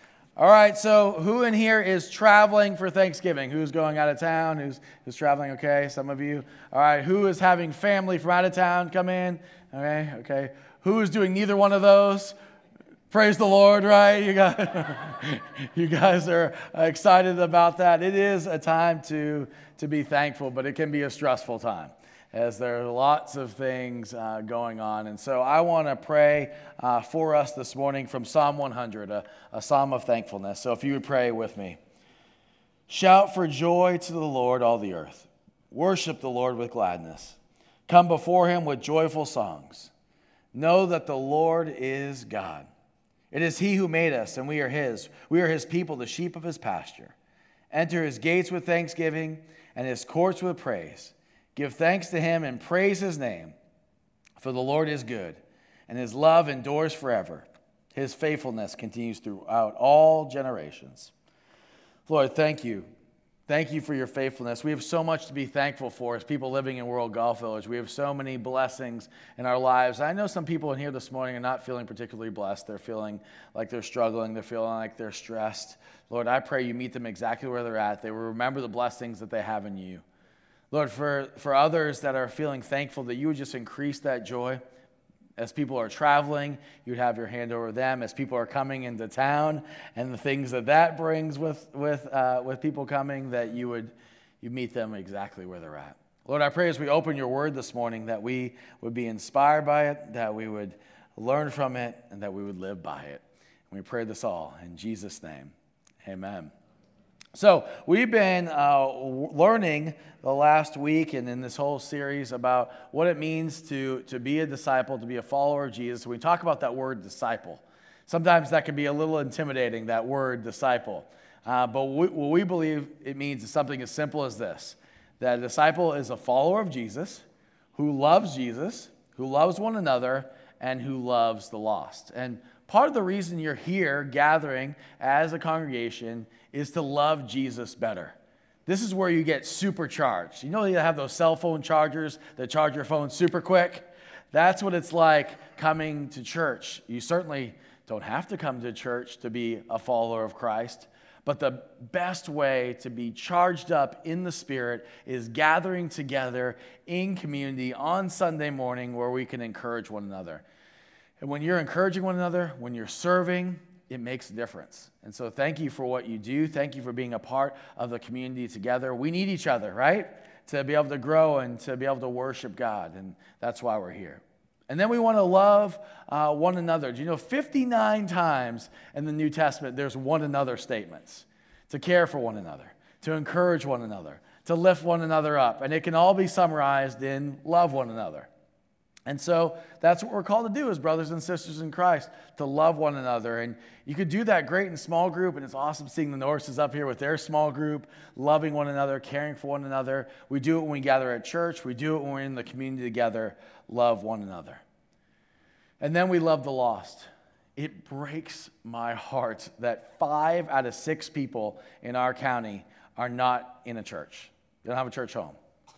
All right, so who in here is traveling for Thanksgiving? Who's going out of town? Who's, who's traveling? Okay, some of you. All right, who is having family from out of town come in? Okay, okay. Who is doing neither one of those? Praise the Lord, right? You guys, you guys are excited about that. It is a time to, to be thankful, but it can be a stressful time as there are lots of things uh, going on. And so I want to pray uh, for us this morning from Psalm 100, a, a psalm of thankfulness. So if you would pray with me Shout for joy to the Lord, all the earth. Worship the Lord with gladness. Come before him with joyful songs. Know that the Lord is God. It is He who made us, and we are His. We are His people, the sheep of His pasture. Enter His gates with thanksgiving and His courts with praise. Give thanks to Him and praise His name, for the Lord is good, and His love endures forever. His faithfulness continues throughout all generations. Lord, thank you Thank you for your faithfulness. We have so much to be thankful for as people living in World Golf Village. We have so many blessings in our lives. I know some people in here this morning are not feeling particularly blessed. They're feeling like they're struggling, they're feeling like they're stressed. Lord, I pray you meet them exactly where they're at. They will remember the blessings that they have in you. Lord, for, for others that are feeling thankful, that you would just increase that joy. As people are traveling, you'd have your hand over them. As people are coming into town and the things that that brings with, with, uh, with people coming, that you would you meet them exactly where they're at. Lord, I pray as we open your word this morning that we would be inspired by it, that we would learn from it, and that we would live by it. And we pray this all in Jesus' name. Amen. So, we've been uh, learning the last week and in this whole series about what it means to, to be a disciple, to be a follower of Jesus. We talk about that word disciple. Sometimes that can be a little intimidating, that word disciple. Uh, but we, what we believe it means is something as simple as this that a disciple is a follower of Jesus who loves Jesus, who loves one another, and who loves the lost. And part of the reason you're here gathering as a congregation is to love Jesus better. This is where you get supercharged. You know, you have those cell phone chargers that charge your phone super quick? That's what it's like coming to church. You certainly don't have to come to church to be a follower of Christ, but the best way to be charged up in the Spirit is gathering together in community on Sunday morning where we can encourage one another. And when you're encouraging one another, when you're serving, it makes a difference. And so, thank you for what you do. Thank you for being a part of the community together. We need each other, right? To be able to grow and to be able to worship God. And that's why we're here. And then we want to love uh, one another. Do you know 59 times in the New Testament there's one another statements to care for one another, to encourage one another, to lift one another up. And it can all be summarized in love one another. And so that's what we're called to do as brothers and sisters in Christ, to love one another. And you could do that great in small group, and it's awesome seeing the Norses up here with their small group, loving one another, caring for one another. We do it when we gather at church, we do it when we're in the community together, love one another. And then we love the lost. It breaks my heart that five out of six people in our county are not in a church, they don't have a church home.